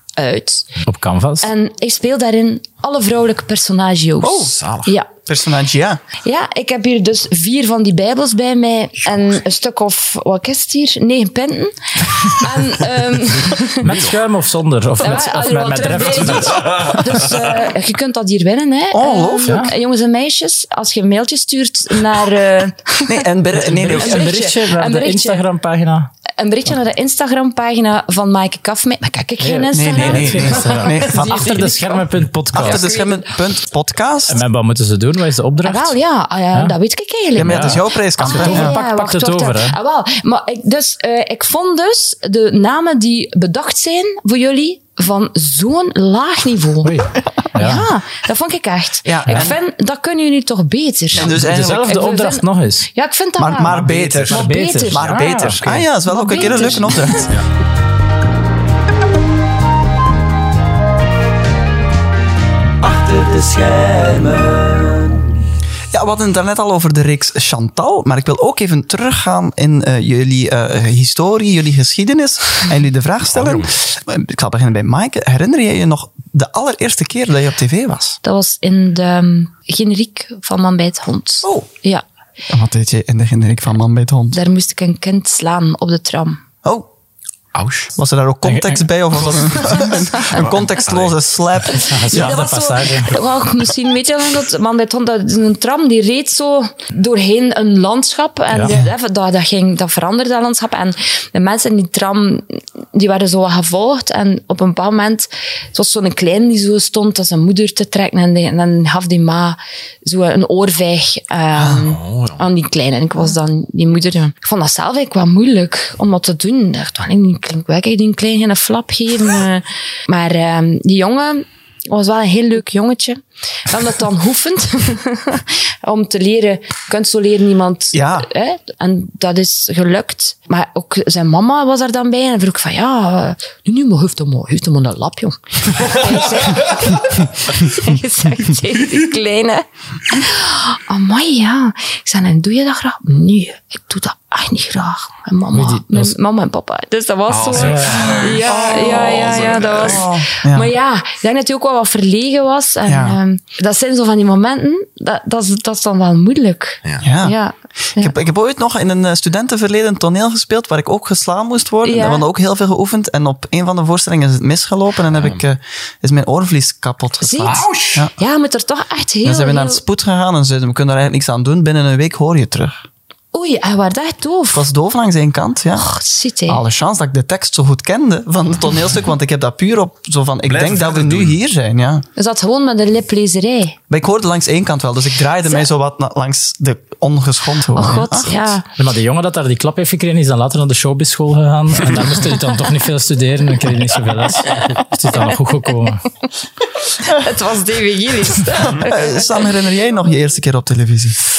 uit. Op Canvas. En ik speel daarin alle vrouwelijke personages. Oh, zalig. Ja. Personage, ja. ja, ik heb hier dus vier van die Bijbels bij mij. En een stuk of, wat is het hier? Negen punten. en, ehm, Met schuim of zonder? Of met, ja, of je met, wilt met er drift? een beetje. Dus eh, je kunt dat hier winnen, hè. Ongelooflijk. Eh, jongens en meisjes, als je een mailtje stuurt naar... eh, Nee, en ber- nee, nee, Een berichtje. berichtje naar Een de berichtje. Instagram-pagina. een berichtje naar de Instagram-pagina van Maaike Kafme. Maar kijk ik geen nee, Instagram? nee, nee. nee van achter, Achter de schermen.podcast. achter de schermen punt podcast. En wat moeten ze doen? Wat is de Ah, opdracht? wel, ja. Ah, ja, dat weet ik Ja, eigenlijk. maar dat is jouw prijskant. het hè? over- Ja. pakt, pakt wacht, het wacht, over, wacht. hè. Ah, wel. Maar ik, dus, eh, ik vond dus de namen die bedacht zijn voor jullie van zo'n laag niveau. Oei. Ja. dat vond ik echt. Ja, ik en- vind, dat kunnen jullie toch beter. En dus eigenlijk... Ik Dezelfde vind- opdracht nog eens. ja, ik vind dat Maar, wel. maar beter. Maar beter. Maar Ah, beter. oké. Ah ja, is wel ook een keer een beter. leuke opdracht. Achter de schermen. Ja, we hadden het daarnet al over de reeks Chantal, maar ik wil ook even teruggaan in eh, jullie eh, historie, jullie geschiedenis en jullie de vraag stellen. ik zal beginnen bij Maaike. Herinner jij je nog de allereerste keer dat je op tv was? Dat was in de ehm, generiek van Man bij het Hond. Oh. Ja, En Wat deed je in de generiek van Man bij het Hond? daar moest ik een kind slaan op de tram. Oh, Ausch. was er daar ook context bij of was dat een, een, een contextloze slap? Ja, de dat was zo- passage. Wel, misschien weet je wel dat man bij het hond, dat is een tram die reed zo doorheen een landschap. En Ja. dat, dat, dat ging, dat veranderde dat landschap. En de mensen in die tram, die werden zo wat gevolgd. En op een bepaald moment, het was zo'n klein die zo stond als een moeder te trekken. En, die- en dan gaf die ma zo een oorvijg ehm, Ah, oh, aan die kleine. En ik was dan die moeder. Ik vond dat zelf eigenlijk wel moeilijk om dat te doen. Ik dacht, "Wel, die klinkt weg, ik die klein geen flap geven. eh. maar ehm, die jongen, was wel een heel leuk jongetje. We hebben dat dan hoefend. om te leren, je kunt zo leren iemand. Ja. Hè? En dat is gelukt. Maar ook zijn mama was er dan bij en vroeg van, ja, eh, nu, nu maar heeft hem maar, heeft hem maar een lap, jong. en je zegt- en je zegt tegen die kleine, amai, ja. Ik zei, en doe je dat graag? Nee, ik doe dat echt niet graag. En mama, Moet die- mijn dat is- Ah, mama en papa. Dus dat was zo. Ja, ja, Oh, ja, ja, dat was... Ja. Maar ja, ik denk dat hij ook wel wat verlegen was. En, Ja. ehm, dat zijn zo van die momenten, dat, dat, is, dat is dan wel moeilijk. Ja. Ja. ja. Ik, heb, ik heb ooit nog in een eh, studentenverleden toneel gespeeld waar ik ook geslaan moest worden. Ja. We hadden ook heel veel geoefend. En op een van de voorstellingen is het misgelopen en heb ik, eh, is mijn oorvlies kapot geslagen. Ziet? Ja. Ja, je moet er toch echt heel... Dan zijn we naar heel- het spoed gegaan en zeiden we kunnen er eigenlijk niks aan doen. Binnen een week hoor je terug. Oei, hij was echt doof. Ik was doof langs één kant, ja. Och, ziet hij. Alle chance dat ik de tekst zo goed kende van het toneelstuk, want ik heb dat puur op zo van, ik Blijf denk dat we verder nu doen. hier zijn, ja. Hij zat gewoon met een liplezerij. Maar ik hoorde langs één kant wel, dus ik draaide mij zo wat na- langs de ongeschond hoor. Oh ja. god, Ah, ja. Ja, maar de jongen dat daar die klap heeft gekregen, is dan later naar de showbizschool gegaan. En daar moest hij dan toch niet veel studeren en kreeg hij niet zoveel les. Dus het is dan wel goed gekomen. Het was David Gillis. Eh, Sam, herinner jij nog je eerste keer op televisie?